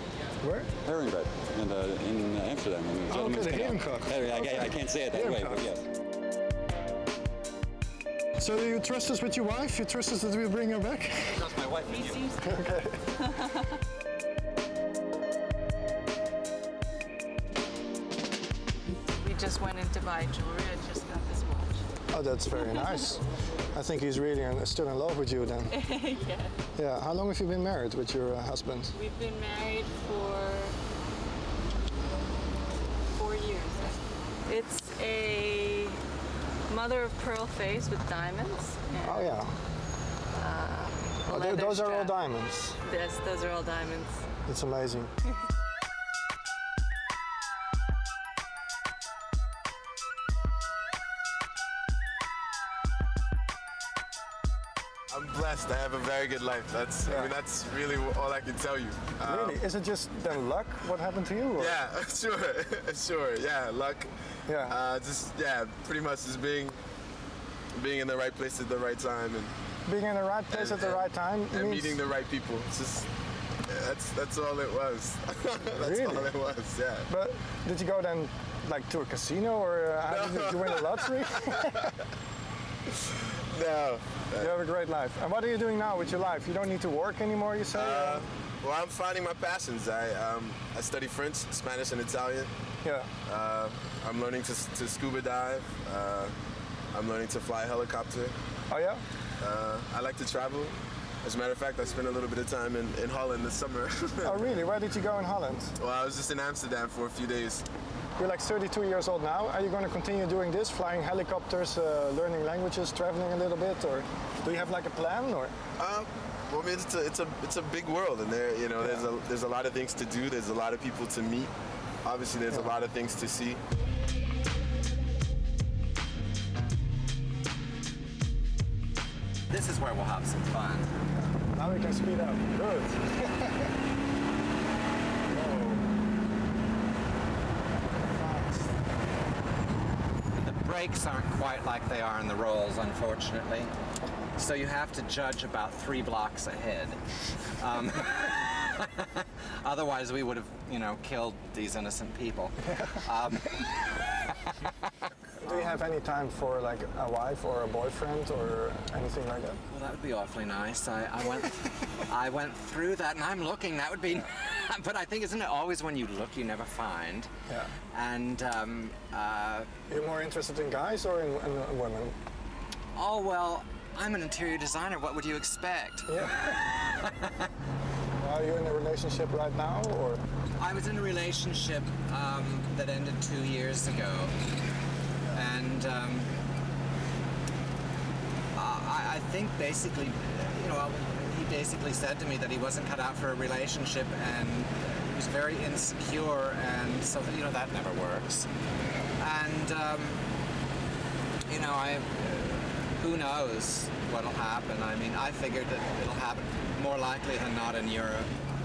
Where? Herringbred in, uh, in Amsterdam. In the Oh, okay, Gentleman's the Canal. Herengracht. Yeah, I, I can't say it that way, but Herengracht. yes. So do you trust us with your wife? You trust us that we'll bring her back? That's my wife. He seems okay. We just went in to buy jewelry. I just got this watch. Oh, that's very nice. I think he's really in, still in love with you then. yeah. Yeah. How long have you been married with your uh, husband? We've been married for four years. It's a mother of pearl face with diamonds. Oh yeah. a Oh, those are all diamonds. Yes, those are all diamonds. It's amazing. very good life. That's I mean that's really all I can tell you. Um, Really? Is it just then luck? What happened to you? or- Yeah, sure, sure. Yeah, luck. Yeah. Uh, just yeah, pretty much just being being in the right place at the right time and, Being in the right place at the right time and means meeting the right people. It's just that's that's all it was. that's Really? all it was. Yeah. But did you go then like to a casino or uh, how did you win the lottery? No. you have a great life. And what are you doing now with your life? You don't need to work anymore, you say? Uh, well, I'm finding my passions. I um, I study French, Spanish, and Italian. yeah. Uh, I'm learning to, to scuba dive. Uh, I'm learning to fly a helicopter. Oh yeah? Uh, I like to travel. As a matter of fact, I spent a little bit of time in, in Holland this summer. Oh really? Where did you go in Holland? well, I was just in Amsterdam for a few days. You're like 32 years old now. Are you going to continue doing this, flying helicopters, uh, learning languages, traveling a little bit, or do you have like a plan? Or Um, well, I mean, it's a, it's a it's a big world, and there you know there's a there's a lot of things to do. There's a lot of people to meet. Obviously, there's a lot of things to see. this is where we'll have some fun. now we can speed up. Good. The brakes aren't quite like they are in the Rolls, unfortunately. So you have to judge about three blocks ahead. Um, otherwise, we would have, you know, killed these innocent people. Um, Do you have any time for like a wife or a boyfriend or anything like that? well, that would be awfully nice. I, I went, I went through that, and I'm looking. That would be, but I think isn't it always when you look, you never find. Yeah. And um, uh, You're more interested in guys or in, in women? oh well, I'm an interior designer. What would you expect? Yeah. Are you in a relationship right now, or I was in a relationship um, that ended two years ago, and um, I, I think basically, you know, he basically said to me that he wasn't cut out for a relationship, and he was very insecure, and so you know that never works. And um, you know, I who knows what'll happen. I mean, I figured that it'll happen more likely than not in Europe.